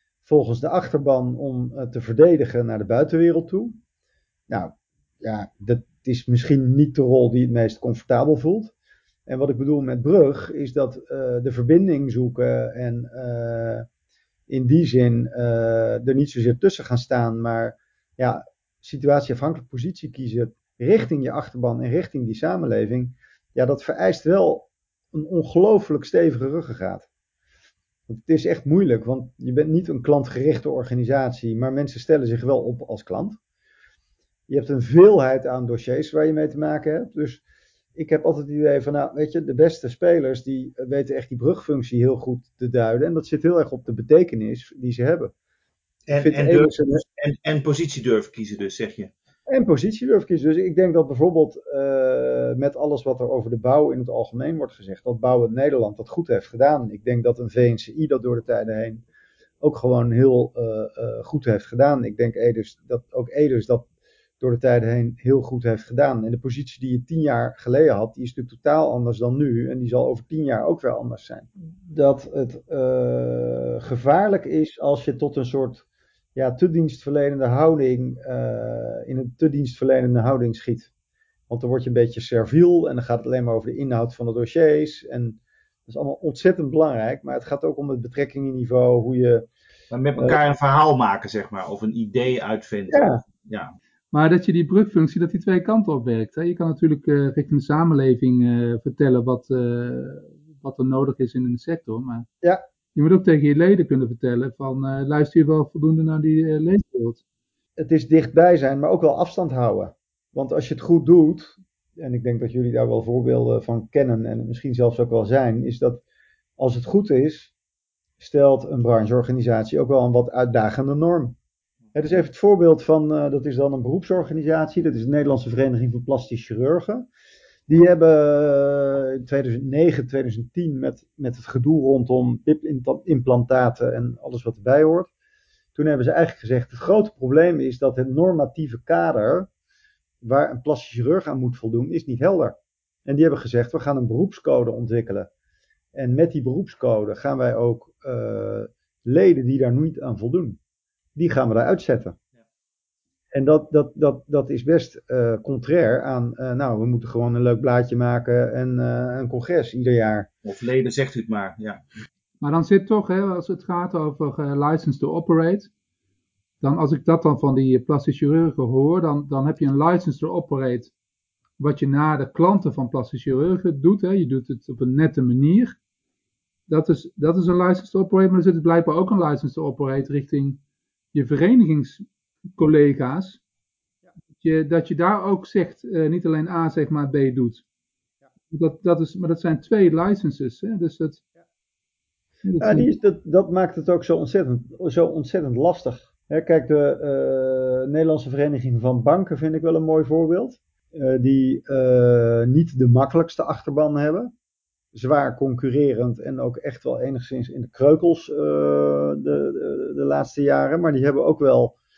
volgens de achterban om uh, te verdedigen naar de buitenwereld toe. Nou, ja, dat is misschien niet de rol die het meest comfortabel voelt. En wat ik bedoel met brug is dat de verbinding zoeken en in die zin er niet zozeer tussen gaan staan, maar ja, situatieafhankelijk positie kiezen richting je achterban en richting die samenleving, ja, dat vereist wel een ongelooflijk stevige ruggengraat. Het is echt moeilijk, want je bent niet een klantgerichte organisatie, maar mensen stellen zich wel op als klant. Je hebt een veelheid aan dossiers waar je mee te maken hebt. Dus ik heb altijd het idee van, nou, weet je, de beste spelers die weten echt die brugfunctie heel goed te duiden. En dat zit heel erg op de betekenis die ze hebben. En, en, durf, en, en positie durven kiezen dus, zeg je? En positie durf kiezen. Dus ik denk dat bijvoorbeeld uh, met alles wat er over de bouw in het algemeen wordt gezegd, dat bouwen Nederland dat goed heeft gedaan. Ik denk dat een VNCI dat door de tijden heen ook gewoon heel uh, uh, goed heeft gedaan. Ik denk Edus, dat ook Edus dat door de tijden heen heel goed heeft gedaan. En de positie die je tien jaar geleden had, die is natuurlijk totaal anders dan nu. En die zal over tien jaar ook weer anders zijn. Dat het gevaarlijk is als je tot een soort ja, te dienstverlenende houding, uh, in een te dienstverlenende houding schiet. Want dan word je een beetje serviel en dan gaat het alleen maar over de inhoud van de dossiers. En dat is allemaal ontzettend belangrijk, maar het gaat ook om het betrekkingenniveau, hoe je... Maar met elkaar uh, een verhaal maken, zeg maar, of een idee uitvinden. Ja. ja. Maar dat je die brugfunctie, dat die twee kanten op werkt. Hè? Je kan natuurlijk uh, richting de samenleving vertellen wat, wat er nodig is in een sector, maar... Ja, je moet ook tegen je leden kunnen vertellen van uh, luister je wel voldoende naar die uh. Het is dichtbij zijn, maar ook wel afstand houden. Want als je het goed doet, en ik denk dat jullie daar wel voorbeelden van kennen en misschien zelfs ook wel zijn, is dat als het goed is, stelt een brancheorganisatie ook wel een wat uitdagende norm. Het is even het voorbeeld van, uh, dat is dan een beroepsorganisatie, dat is de Nederlandse Vereniging van Plastisch Chirurgen. Die hebben in 2009, 2010 met, met het gedoe rondom PIP-implantaten en alles wat erbij hoort. Toen hebben ze eigenlijk gezegd: het grote probleem is dat het normatieve kader waar een plastisch chirurg aan moet voldoen, is niet helder. En die hebben gezegd: we gaan een beroepscode ontwikkelen. En met die beroepscode gaan wij ook uh, leden die daar niet aan voldoen, die gaan we daar uitzetten. En dat, dat, dat, dat is best uh, contrair aan, uh, nou, we moeten gewoon een leuk blaadje maken en uh, een congres ieder jaar. Of leden, zegt u het maar, ja. Maar dan zit toch, hè, als het gaat over license to operate, dan als ik dat dan van die plastisch chirurgen hoor, dan, dan heb je een license to operate wat je naar de klanten van plastisch chirurgen doet. Hè. Je doet het op een nette manier. Dat is, dat is een license to operate, maar er zit blijkbaar ook een license to operate richting je verenigings collega's. Ja. Dat, je, dat je daar ook zegt, uh, niet alleen A zegt, maar B doet. Ja. Dat, dat is, maar dat zijn twee licenses. Hè? Dus dat, ja. dat, ja, die is, dat, dat maakt het ook zo ontzettend, zo ontzettend lastig. Hè, kijk, de uh, Nederlandse Vereniging van Banken vind ik wel een mooi voorbeeld. Uh, die niet de makkelijkste achterban hebben. Zwaar concurrerend en ook echt wel enigszins in de kreukels de, de, de laatste jaren. Maar die hebben ook wel